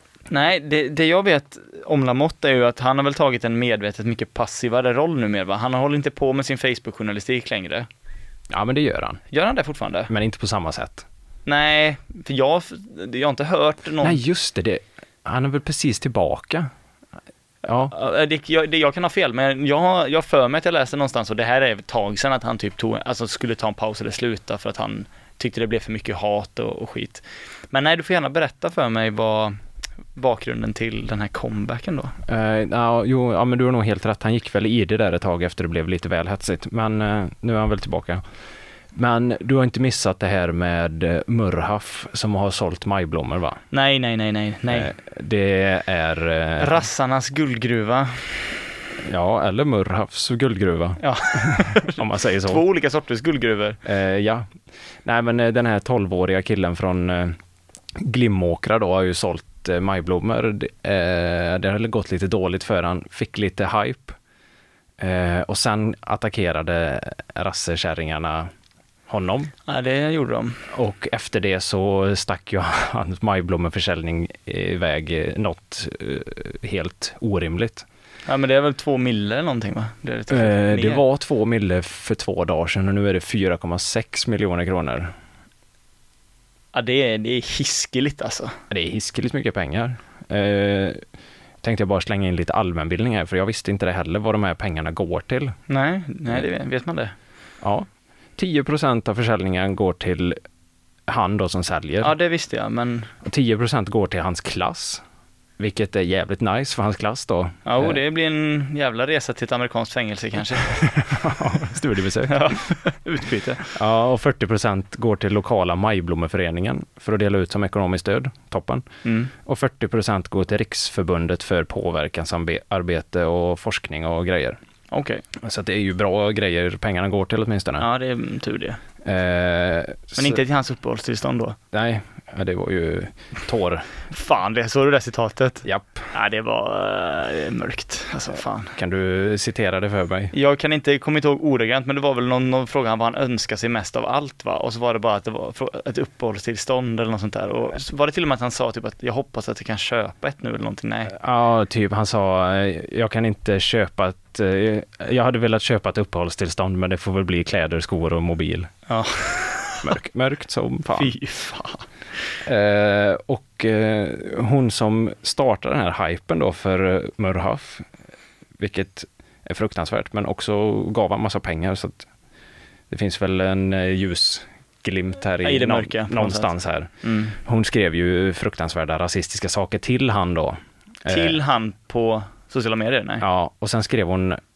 Nej, det, det jag vet om Lamotte är ju att han har väl tagit en medvetet mycket passivare roll numera va? Han håller inte på med sin Facebook-journalistik längre. Ja, men det gör han, Gör han det fortfarande? men inte på samma sätt. Nej, för jag, jag har inte hört någon... Nej, just det, det. Han är väl precis tillbaka. Ja, Ja, Äh, Det, jag, det, jag kan ha fel, men jag har jag har för mig att jag läste någonstans och det här är ett tag sedan att han typ tog, alltså skulle ta en paus eller sluta för att han tyckte det blev för mycket hat och, och skit. Men nej, du får gärna berätta för mig vad bakgrunden till den här comebacken då. eh, ja, jo, ja, men du har nog helt rätt. Han gick väl i det där ett tag efter det blev lite väl hetsigt, men eh, nu är han väl tillbaka. Men du har inte missat det här med eh, Murhaf som har sålt majblommor, va? Nej, nej, nej, nej, nej. Eh, Det är... eh, Rassarnas guldgruva. Ja, eller Murhafs guldgruva. Ja. om man säger Två så. olika sorters guldgruvor. Eh, ja. Nej, men eh, den här 12-åriga killen från eh, Glimåkra då har ju sålt eh, majblommor. Det, eh, det hade gått lite dåligt för han. Fick lite hype. Eh, och sen attackerade rassekärringarna honom. Ja, det gjorde de. Och efter det så stack ju hans majblommeförsäljning iväg eh, något eh, helt orimligt. Ja, men det är väl två mille eller någonting va? Det, är lite Eh, det mer. var två mille för två dagar sedan och nu är det 4,6 miljoner kronor. Ja, det är, det är hiskeligt alltså. Det är hiskeligt mycket pengar. Eh, tänkte jag bara slänga in lite allmänbildning här, för jag visste inte det heller vad de här pengarna går till. Nej, nej, det vet- vet man det. Ja, 10 av försäljningen går till han då som säljer. Ja, det visste jag, men Och 10 går till hans klass. Vilket är jävligt nice för hans klass då. Ja, och det blir en jävla resa till ett amerikanskt fängelse kanske. Eh, Studiebesök. Ja, Utbyte. Ja, och 40 procent går till lokala majblommeföreningen för att dela ut som ekonomiskt stöd. Toppen. Mm. Och 40 procent går till Riksförbundet för påverkansarbete och forskning och grejer. Okej. Så att det är ju bra grejer pengarna går till åtminstone. Ja, det är tur det. Eh, Men så- inte till hans uppehållstillstånd då. Nej, ja, det var ju tår. Fan, det såg du det citatet? Japp, Ja, det var eh, mörkt. Alltså fan. kan du citera det för mig? Jag kan inte, kommer inte ihåg ordagrant, men det var väl någon, någon fråga han vad han önskar sig mest av allt va? Och så var det bara att det var frå- ett uppehållstillstånd eller något sånt där. Och så var det till och med att han sa typ att jag hoppas att jag kan köpa ett nu eller någonting. Nej. Ja, typ han sa, eh, jag kan inte köpa ett, eh, jag hade velat köpa ett uppehållstillstånd men det får väl bli kläder, skor och mobil. Ja, Mörk, mörkt som fan. fy fan. Eh, och eh, hon som startade den här hypen då för eh, Murhaf, vilket är fruktansvärt, men också gav han massa pengar så att det finns väl en eh, ljusglimt här i, I det nå- mörka, på något någonstans här. Mm. Hon skrev ju fruktansvärda rasistiska saker till han då. Eh, Till han på sociala medier? Nej. Ja, och sen skrev hon,